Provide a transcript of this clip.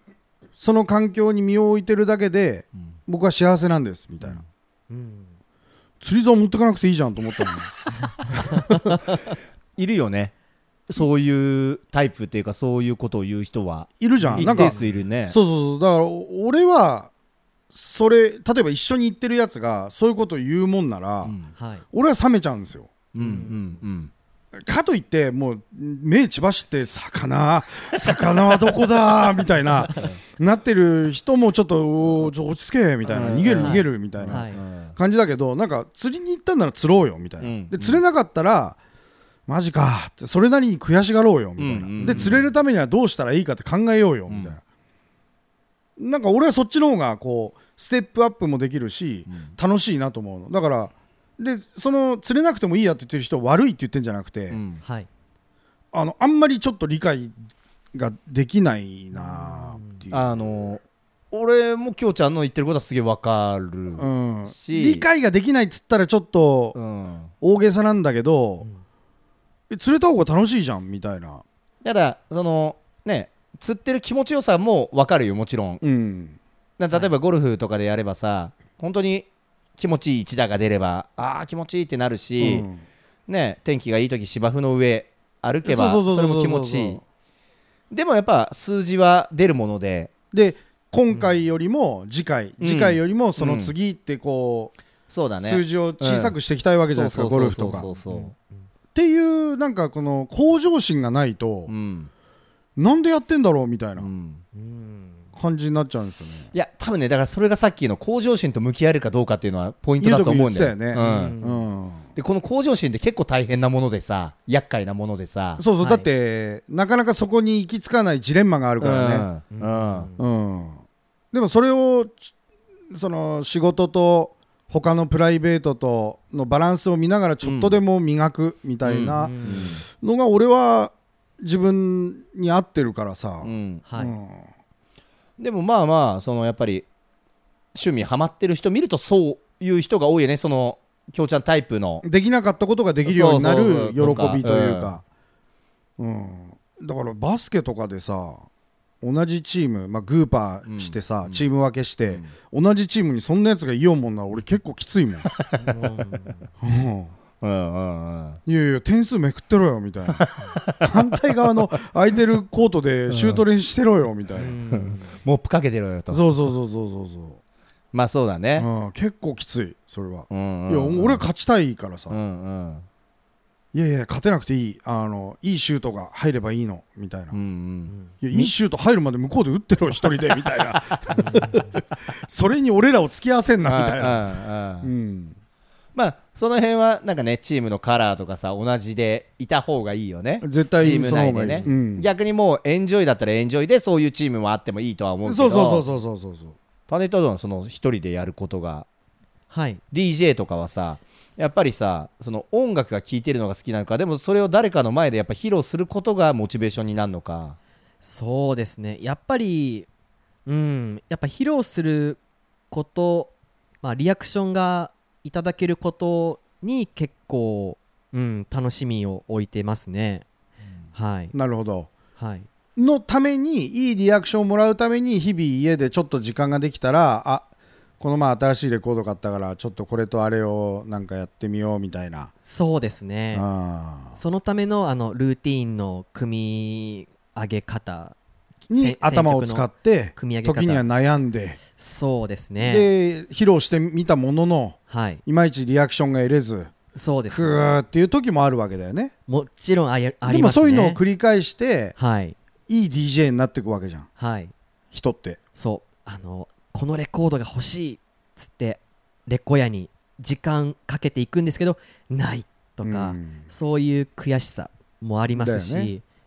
その環境に身を置いてるだけで、ん僕は幸せなんですみたいな、釣り竿持ってかなくていいじゃんと思ったのにいるよねそういうタイプっていうかそういうことを言う人 はいるじゃんな一ん定かそう数いるねそうそうだからお俺はそれ例えば一緒に行ってるやつがそういうことを言うもんなら、うんはい俺は冷めちゃうんですようんうんかといってもう目血ばして魚魚はどこだみた いななってる人もちょっとおーちょ落ち着けみたいなうん逃げるはい逃げるみたいはないうん感じだけどなんか釣りに行ったんなら釣ろうよみたいな、うんで釣れなかったらマジかってそれなりに悔しがろうよみたいな、うんうんうんで釣れるためにはどうしたらいいかって考えようよみたいな、なんか俺はそっちの方がこうステップアップもできるし、ん楽しいなと思うのだからでその釣れなくてもいいやって言ってる人は悪いって言ってんじゃなくて、うんはいあのあんまりちょっと理解ができないなっていう、あの俺もきょうちゃんの言ってることはすげえわかるうん、し理解ができないっつったらちょっとうん大げさなんだけど、え釣れた方が楽しいじゃんみたいな、ただそのね釣ってる気持ちよさもわかるよもちろんうん、な例えばゴルフとかでやればさ本当に気持ちいい一打が出ればああ気持ちいいってなるし、うんね、天気がいい時芝生の上歩けばそうそうそそうれもそうそう気持ちいいでもやっぱ数字は出るものでで今回よりも次回、うん次回よりもその次ってこそうだう、ね数字を小さくしていきたいわけじゃないですか、そうゴそうルフそとうか。っそうそうそうていうなんかこの向上心がないとう、んなんでやってんだろうみたいうんな感じになっちゃうんですよね。いや多分ねだからそれがさっきの向上心と向き合えるかどうかっていうのはポイントだと思うんだよ言うとこ言ってうたよんうんでこの向上心って結構大変なものでさ厄介なものでさそうそう、はいだってなかなかそこに行き着かないジレンマがあるからね、うんうんうんでもそれをちその仕事と他のプライベートとのバランスを見ながらちょっとでも磨くみたいなのが俺は自分に合ってるからさ、うんはういんでもまあまあそのやっぱり趣味ハマってる人見るとそういう人が多いよねその京ちゃんタイプのできなかったことができるようになそうる喜そうそうびというか、うんだからバスケとかでさ同じチーム、まあ、グーパーしてさ、チーム分けして、同じチームにそんなやつがいようもんなら俺結構きついもん、 ううんんうんうんいやいや点数めくってろよみ たいな反対側の空いてるコートでシュート練習してろよみたいな、モップかけてろよとそうそうそうそうそうそうまあそうだね、うん、結構きついそれは、うんいや俺は勝ちたいからさ、うんうんいやいや勝てなくていいあのいいシュートが入ればいいのみたいな、うんうんいやいいシュート入るまで向こうで打ってろ一人 でみたいなそれに俺らを付き合わせんなみたいな、なうん、まあその辺はなんかねチームのカラーとかさ同じでいた方がいいよね絶対チーム内でねその方がいいうん逆にもうエンジョイだったらエンジョイでそういうチームもあってもいいとは思うけどそうそうそうそうそうそうパネットドンその一人でやることがはい DJ とかはさやっぱりさその音楽が聴いてるのが好きなのかでもそれを誰かの前でやっぱ披露することがモチベーションになるのかそうですねやっぱりうんやっぱ披露すること、まあ、リアクションがいただけることに結構、うん、楽しみを置いてますね、はいなるほどはいのためにいいリアクションをもらうために日々家でちょっと時間ができたらあこの前新しいレコード買ったからちょっとこれとあれをなんかやってみようみたいな、そうですねあーそのためのあのルーティーンの組み上げ方にせ頭を使って選曲の組み上げ方時には悩んで、そうですねで披露してみたもののはいいまいちリアクションが得れずそうですふーっていう時もあるわけだよねもちろんあやあでりもますそねういうのを繰り返してはいいい DJ になっていくわけじゃんはい人ってそうあのこのレコードが欲しいっつってレコヤに時間かけていくんですけどないとか、うんそういう悔しさもありますし、だよね